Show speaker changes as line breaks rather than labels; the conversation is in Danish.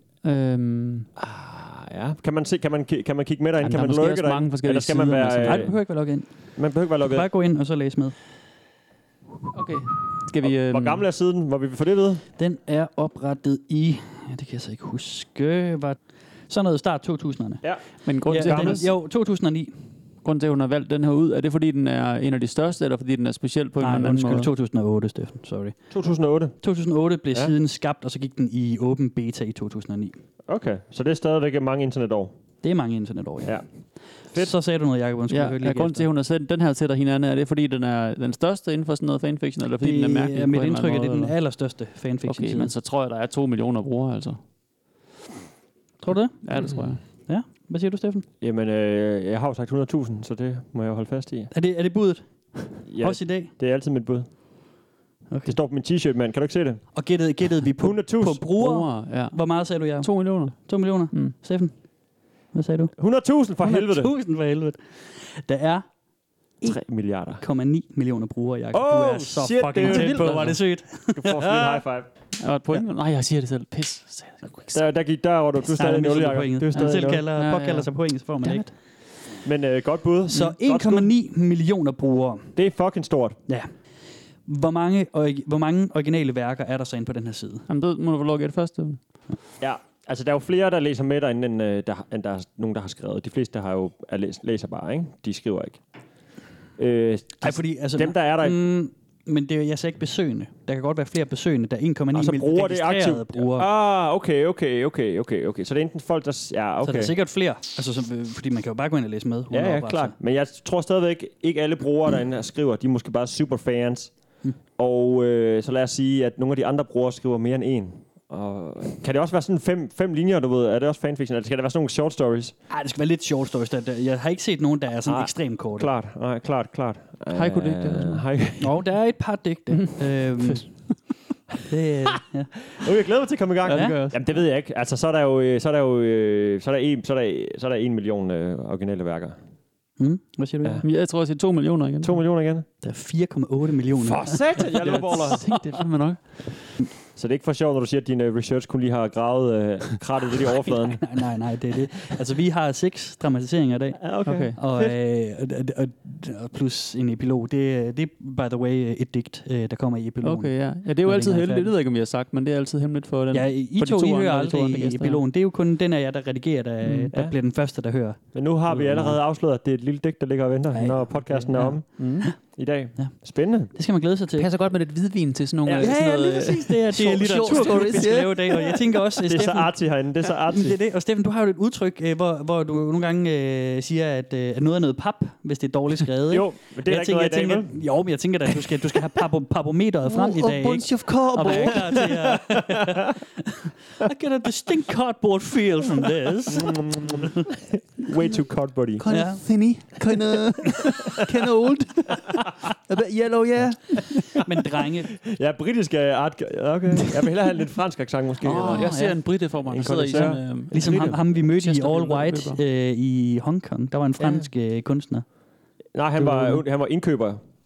Øhm,
Ah, Ja, kan man, se, kan man, ki- kan man kigge med
Jamen,
derind? kan
der er
man
måske
lurke
også
derind?
mange forskellige
Eller skal man
sider, man
være...
skal-
øh,
Nej, du behøver ikke være logget ind.
man behøver ikke være
Du kan
lukket
bare gå ind og så læse med.
Okay. Skal vi... øhm,
ind. Hvor gammel er siden? Må vi få det at vide?
Den er oprettet i, ja, det kan jeg så ikke huske, var sådan noget start 2000'erne.
Ja.
Men grunden, ja,
ja,
til,
den,
den, jo.
jo, 2009.
grunden til, at hun har valgt den her ud, er det fordi, den er en af de største, eller fordi den er speciel på en
Nej,
eller anden
undskyld,
måde?
2008, Steffen, sorry.
2008.
2008 blev
Ja.
ja. siden skabt, og så gik den i åben beta i 2009.
Okay, så det er stadigvæk mange internetår.
Det er mange internetår, ja.
Ja.
ja.
Fedt.
Så sagde du noget, Jacob, undskyld. jeg hørte
Ja,
lige
er grunden til,
efter.
at hun har sendt den her til dig, hinanden, er det fordi, den er den største inden for sådan noget fanfiction, eller fordi, den er mærkelig?
det er
på
mit
en eller
indtryk,
anden
at det er
måde,
den
eller?
allerstørste fanfiction
Okay, men så tror jeg, der er to millioner brugere, altså.
Tror du det?
Ja, det tror jeg.
Ja. Hvad siger du, Steffen?
Mm. Jamen, øh, jeg har jo sagt 100.000, så det må jeg jo holde fast i.
Er det, er det budet?
Ja,
Også i dag?
det er altid mit bud. Okay. Det står på min t-shirt, mand. Kan du ikke se det?
Og gættede, gættede vi på,
100.000.
på bruger.
Brugere, ja.
Hvor meget sagde du, Jacob?
To millioner.
2 millioner.
Mm.
Steffen, hvad sagde du?
100.000 for helvede.
100.000 for helvede. Der er
3 milliarder.
1,9 millioner brugere, Jacob.
Oh,
du er så
shit,
fucking
det er
tæt
vildt,
på,
altså.
var det sygt. Ah.
Du får sådan en high five.
Er der et point? Ja. Nej, jeg siger det selv. Pis. Jeg kunne ikke se
Der, der gik der, hvor du, du er stadig en
misser
nul,
du
Jacob.
pointet.
Du er
Han
stadig
selv
en nul.
kalder,
Ja, ja.
påkalder sig point, så får man
Damn
ikke.
Men øh, godt bud.
Så
Godt skud.
1,9 millioner brugere.
Det er fucking stort.
Ja. Hvor mange, orgi- hvor mange originale værker er der så inde på den her side?
Jamen, det må du få lov at gætte først. Steffen.
Ja. Altså, der er jo flere, der læser med derinde, end, øh, der, end der er nogen, der har skrevet. De fleste har jo, er læs, læser bare, ikke? De skriver ikke. Øh,
Nej, fordi altså...
dem, der er der,
Mm, men det er jeg sagde ikke besøgende. Der kan godt være flere besøgende. Der er 1,9
og så
millioner
bruger det
registrerede
aktivt.
brugere.
Ah, okay, okay, okay, okay, okay. Så det er enten folk, der... s- Ja,
Så der
okay.
er sikkert flere. Altså, som, øh, fordi man kan jo bare gå ind og læse med.
Ja, ja,
Oprette
klart.
sig.
Men jeg tror stadigvæk ikke alle brugere, derinde her skriver, de er måske bare superfans.
Mm.
Og øh, så lad os sige, at nogle af de andre brugere skriver mere end en. Og kan det også være sådan fem, fem linjer, du ved? Er det også fanfiction? Eller skal det være sådan nogle short stories?
Ej, det skal være lidt short stories. Der, der, jeg har ikke set nogen, der er sådan
Nej,
ekstremt korte.
Klart, nej, klart, klart. Øh,
Haiku digte eller sådan noget.
Hej.
Og der er et par digte. øhm, det, øh, ja.
Nu jeg glæder mig til at komme i gang.
Ja, det gør jeg også.
Jamen, det ved jeg ikke. Altså, så er der jo, øh, så er der jo, øh, så er der en, så er der, så er der en million øh, originale værker.
mm, hvad siger du? Ja.
Jamen, Jeg tror, jeg siger to millioner igen.
To millioner igen.
Der er 4,8 millioner.
For satan, jeg løber over.
Jeg tænkte, det er fandme nok.
Så det er ikke for sjovt, når du siger, at din øh, research kun lige har gravet øh, krattet lidt i overfladen.
Nej, nej, nej, det er det. Altså, vi har seks dramatiseringer i dag.
Ja,
Okay.
Og, øh, og, og, og plus en epilog. Det, er- det er, by the way, et digt, øh, der kommer i epilogen.
Okay, ja. ja det er jo
Når
altid
den er
hemmeligt.
færdig.
Det ved jeg ikke, om vi har sagt, men det er altid hemmeligt for den.
Ja, I
For de
to,
to
I
andre-
hører
de to andre
aldrig
gæster, ja.
epilogen. Det er jo kun den af jer, der redigerer, der,
Mm.
mm, der
Ja.
bliver den første, der hører.
Men nu har vi allerede afsløret, at det er et lille digt, der ligger og venter,
Ja, ja.
når podcasten er
Ja.
omme
Mm.
i dag.
Ja.
Spændende.
Det skal man glæde sig til.
passer godt med lidt hvidvin til sådan nogle...
Ja,
øh, sådan noget, øh,
Det er, det er
Sjov-
litteratur,
sjov
vi skal
stories, ja.
lave i dag, og jeg tænker også,
Det er så
Steffen,
artigt herinde, det er så
Jamen, det
artigt.
er det. Og Steffen, du har jo et udtryk, øh, hvor, hvor du nogle gange øh, siger, at, øh, at noget er noget pap, hvis det er dårligt skrevet. ikke?
Jo, men det er der ikke noget af i dag,
jeg
vel?
tænker, Jo, men jeg tænker da, at du skal, du skal have papo, papometeret frem i dag. Ikke?
of cardboard.
Og være klar til at... I get a distinct cardboard feel from this.
Way too cut, buddy.
Kind
Ja.
of thinny, kind of, kind of old, a bit yellow, yeah.
Men drenge,
Ja, britisk er art... Okay. Jeg vil hellere have lidt fransk accent, måske.
Oh,
eller-
jeg ser en britte for mig,
En
der sidder i
kondensør.
sådan... Øh,
ligesom ham, ham vi mødte i
Chester
All
Bieber,
White øh, i Hongkong. Der var en fransk øh, kunstner.
Nej, han var, han var indkøber.